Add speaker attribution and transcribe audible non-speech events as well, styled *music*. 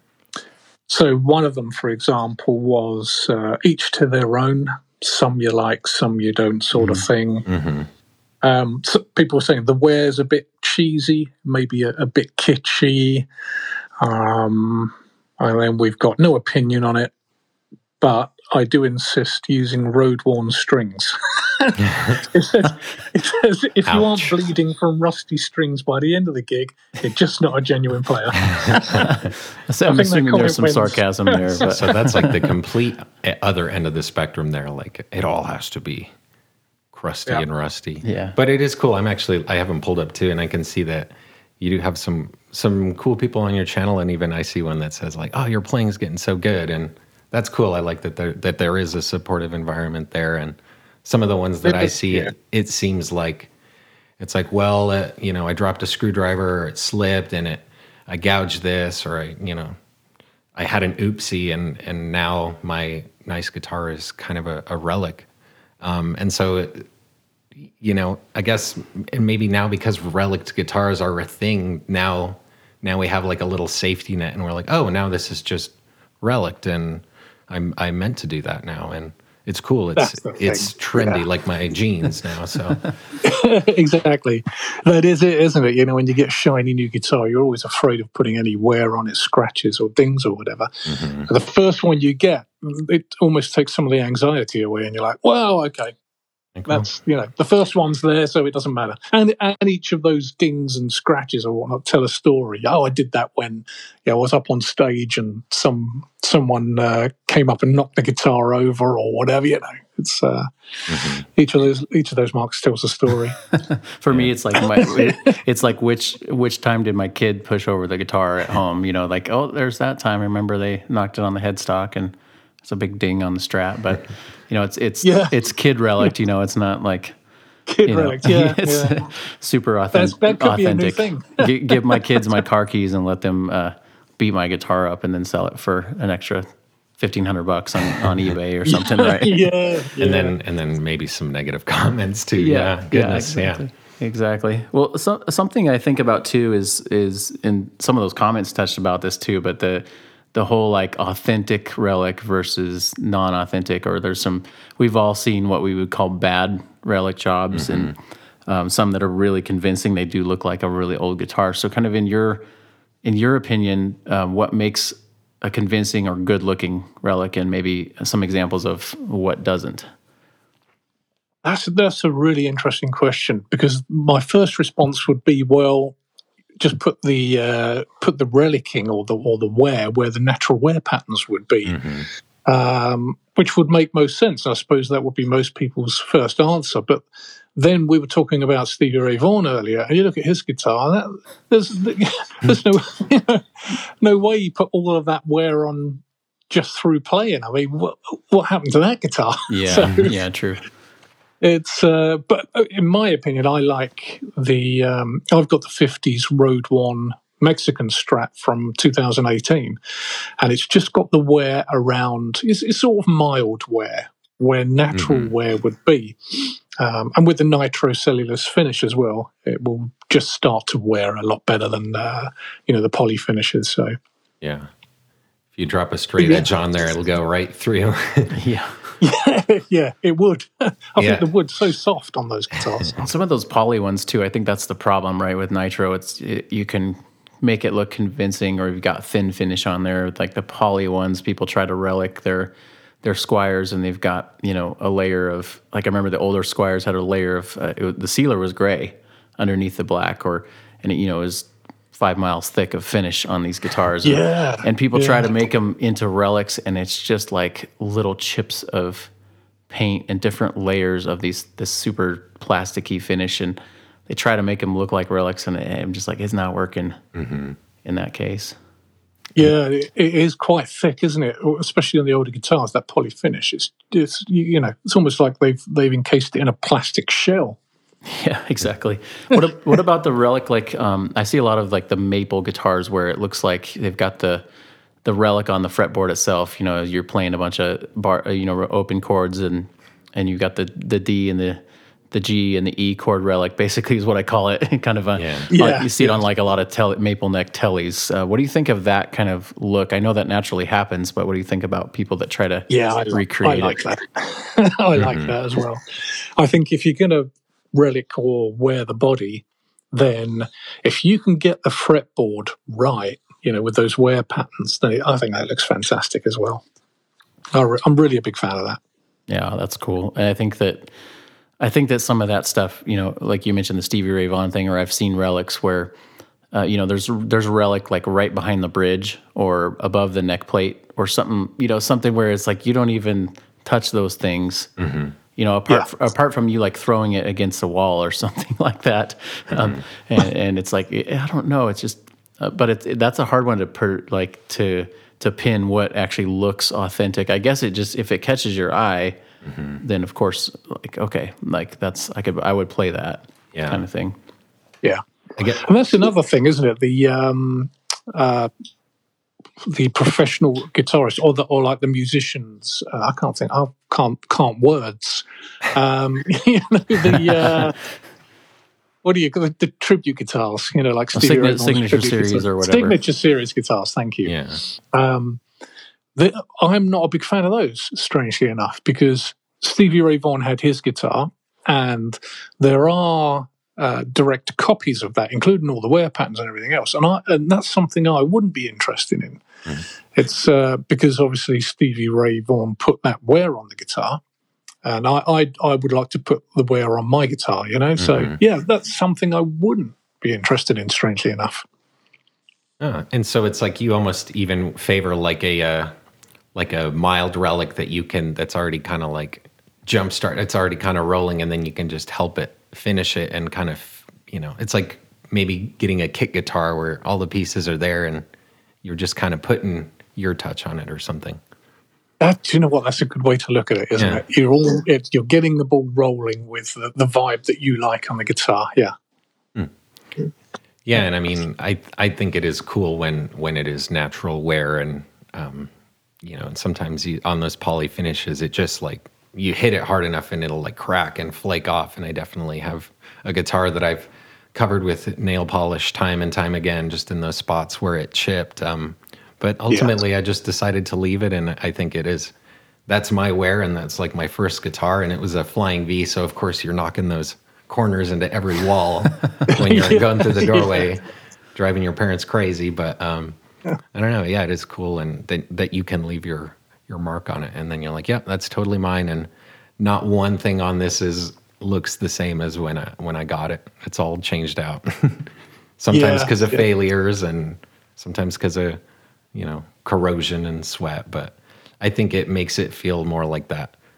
Speaker 1: so one of them, for example, was uh, each to their own. Some you like, some you don't, sort of thing.
Speaker 2: Mhm.
Speaker 1: Um, so people were saying the wear's a bit cheesy, maybe a, a bit kitschy. Um, and then we've got no opinion on it, but I do insist using road worn strings. *laughs* *laughs* it, says, it says if you aren't bleeding from rusty strings by the end of the gig, you're just not a genuine player. *laughs*
Speaker 3: So I'm assuming there's some
Speaker 1: wins.
Speaker 3: sarcasm there, but
Speaker 2: So that's like the complete e- other end of the spectrum there. Like it all has to be crusty
Speaker 1: Yeah.
Speaker 2: and rusty.
Speaker 3: Yeah.
Speaker 2: But it is cool. I'm actually I have them pulled up too, and I can see that you do have some some cool people on your channel, and even I see one that says like, "Oh, your playing is getting so good," and that's cool. I like that there that there is a supportive environment there, and some of the ones that I see,
Speaker 1: Yeah.
Speaker 2: it, it seems like it's like, well, uh, you know, I dropped a screwdriver, or it slipped, and it I gouged this, or I, you know, I had an oopsie, and and now my nice guitar is kind of a, a relic, um, and so. It, you know, I guess and maybe now because relic guitars are a thing now, now we have like a little safety net, and we're like, oh, now this is just relic, and I'm I meant to do that now, and it's cool. It's it's trendy
Speaker 1: Yeah.
Speaker 2: like my jeans *laughs* now. So
Speaker 1: exactly. That is it, isn't it? You know, when you get a shiny new guitar, you're always afraid of putting any wear on it, scratches or dings or whatever.
Speaker 2: mhm.
Speaker 1: The first one you get, it almost takes some of the anxiety away, and you're like, well, okay,
Speaker 2: Like,
Speaker 1: that's, you know, the first one's there, so it doesn't matter. And, and each of those dings and scratches or whatnot tell a story. Oh, I did that when you know, I was up on stage and some someone uh, came up and knocked the guitar over or whatever, you know. It's uh,
Speaker 2: mhm.
Speaker 1: each of those each of those marks tells a story. *laughs*
Speaker 3: For me, it's like my, *laughs* it, it's like which which time did my kid push over the guitar at home? You know, like oh, there's that time. I remember they knocked it on the headstock and it's a big ding on the Strap. But you know, it's it's
Speaker 1: Yeah.
Speaker 3: it's kid relic. You know, it's not like
Speaker 1: Kid
Speaker 3: you know,
Speaker 1: relic, yeah, *laughs*
Speaker 3: it's
Speaker 1: yeah.
Speaker 3: super authentic.
Speaker 1: that could be a new thing. *laughs*
Speaker 3: Gi- give my kids my *laughs* car keys and let them uh, beat my guitar up and then sell it for an extra fifteen hundred bucks on, on eBay or something, right?
Speaker 1: yeah, yeah.
Speaker 2: and then and then maybe some negative comments too. Yeah, goodness, yeah.
Speaker 3: exactly. Exactly. Well, so, something I think about too is is in some of those comments touched about this too, but the the whole like authentic relic versus non-authentic, or there's some we've all seen what we would call bad relic jobs, and um, some that are really convincing. They do look like a really old guitar. So, kind of in your in your opinion, um, what makes a convincing or good-looking relic, and maybe some examples of what doesn't?
Speaker 1: That's that's a really interesting question because my first response would be, well, just put the uh, put the relicing or the or the wear where the natural wear patterns would be,
Speaker 2: Mhm.
Speaker 1: um, which would make most sense. I suppose that would be most people's first answer. But then we were talking about Stevie Ray Vaughan earlier, and you look at his guitar. That, there's *laughs* there's no *laughs* no way you put all of that wear on just through playing. I mean, what what happened to that guitar? *laughs*
Speaker 3: Yeah,
Speaker 1: So-
Speaker 3: yeah, true.
Speaker 1: It's, uh, but in my opinion, I like the. Um, I've got the '50s Road Worn Mexican Strat from 2018, and it's just got the wear around. It's, it's sort of mild wear where natural
Speaker 2: Mhm.
Speaker 1: wear would be, um, and with the nitrocellulose finish as well, it will just start to wear a lot better than uh, you know the poly finishes. So
Speaker 2: Yeah. If you drop a straight
Speaker 1: Yeah.
Speaker 2: edge on there, it'll go right through. *laughs*
Speaker 3: Yeah. *laughs*
Speaker 1: yeah, *laughs* yeah, it would. *laughs* I
Speaker 2: Yeah.
Speaker 1: think the wood's so soft on those guitars. *laughs*
Speaker 3: Some of those poly ones too. I think that's the problem, right? With nitro, it's it, you can make it look convincing, or you've got thin finish on there. Like the poly ones, people try to relic their their Squiers, and they've got you know a layer of like I remember the older Squiers had a layer of uh, it, the sealer was gray underneath the black, or and it, you know is five miles thick of finish on these guitars.
Speaker 1: Yeah,
Speaker 3: and people
Speaker 1: yeah.
Speaker 3: try to make them into relics, and it's just like little chips of paint and different layers of these this super plasticky finish, and they try to make them look like relics, and I'm just like, it's not working in that case.
Speaker 1: Yeah, it, it is quite thick, isn't it? Especially on the older guitars, that poly finish. It's, it's you know, it's almost like they've they've encased it in a plastic shell. *laughs*
Speaker 3: Yeah, exactly. What what about the relic? Like, um, I see a lot of like the maple guitars where it looks like they've got the the relic on the fretboard itself. You know, you're playing a bunch of bar, uh, you know, open chords, and and you got the the D and the the G and the E chord relic. Basically, is what I call it. *laughs* kind of a
Speaker 2: Yeah.
Speaker 1: Yeah,
Speaker 3: you see it on like a lot of tel- maple neck tellies. Uh, what do you think of that kind of look? I know that naturally happens, but what do you think about people that try to
Speaker 1: Yeah, I, like-
Speaker 3: recreate *laughs*
Speaker 1: I like
Speaker 3: it?
Speaker 1: that. I like that as well. I think if you're going to relic or wear the body, then if you can get the fretboard right, you know, with those wear patterns, then I think that looks fantastic as well. I re- I'm really a big fan of that.
Speaker 3: Yeah, that's cool. And I think that I think that some of that stuff, you know, like you mentioned the Stevie Ray Vaughan thing, or I've seen relics where, uh, you know, there's there's a relic like right behind the bridge or above the neck plate or something, you know, something where it's like you don't even touch those things. You know, apart
Speaker 1: Yeah.
Speaker 3: apart from you like throwing it against the wall or *laughs* something like that, um, and, and it's like I don't know. It's just, uh, but it's that's a hard one to per, like to to pin what actually looks authentic. I guess it just if it catches your eye, then of course, like okay, like that's I could I would play that
Speaker 2: Yeah.
Speaker 3: kind of thing.
Speaker 1: Yeah.
Speaker 2: I get
Speaker 1: And that's another thing, isn't it? The um, uh, the professional guitarist, or the or like the musicians. Uh, I can't think. I can't can't words. Um, *laughs* you know the. Uh, *laughs* what do you the, the tribute guitars? You know, like Stevie
Speaker 3: signa- signature series
Speaker 1: guitars.
Speaker 3: or whatever.
Speaker 1: Signature series guitars. Thank you.
Speaker 2: yeah.
Speaker 1: Um, the, I'm not a big fan of those, strangely enough, because Stevie Ray Vaughan had his guitar, and there are uh, direct copies of that, including all the wear patterns and everything else. And, I, and that's something I wouldn't be interested in. It's uh, because obviously Stevie Ray Vaughan put that wear on the guitar. And I, I, I would like to put the wear on my guitar, you know. So yeah, that's something I wouldn't be interested in. Strangely enough,
Speaker 2: Ah, and so it's like you almost even favor like a uh, like a mild relic that you can that's already kind of like jumpstart. It's already kind of rolling, and then you can just help it finish it and kind of you know it's like maybe getting a kick guitar where all the pieces are there and you're just kind of putting your touch on it or something.
Speaker 1: That, do you know what? That's a good way to look at it, isn't
Speaker 2: Yeah.
Speaker 1: it? You're all it, you're getting the ball rolling with the, the vibe that you like on the guitar. Yeah,
Speaker 2: Yeah, and I mean, I I think it is cool when when it is natural wear and um, you know, and sometimes you, on those poly finishes, it just like you hit it hard enough and it'll like crack and flake off. And I definitely have a guitar that I've covered with nail polish time and time again, just in those spots where it chipped. Um, but ultimately, I just decided to leave it, and I think it is. That's my wear, and that's like my first guitar, and it was a Flying V. So of course, you're knocking those corners into every wall *laughs* when you're going through the doorway, driving your parents crazy. But um, I don't know. Yeah, it is cool, and that that you can leave your your mark on it, and then you're like, yeah, that's totally mine, and not one thing on this is looks the same as when I when I got it. It's all changed out. *laughs* sometimes
Speaker 1: Yeah,
Speaker 2: because of
Speaker 1: yeah.
Speaker 2: failures, and sometimes because of you know corrosion and sweat. But I think it makes it feel more like that,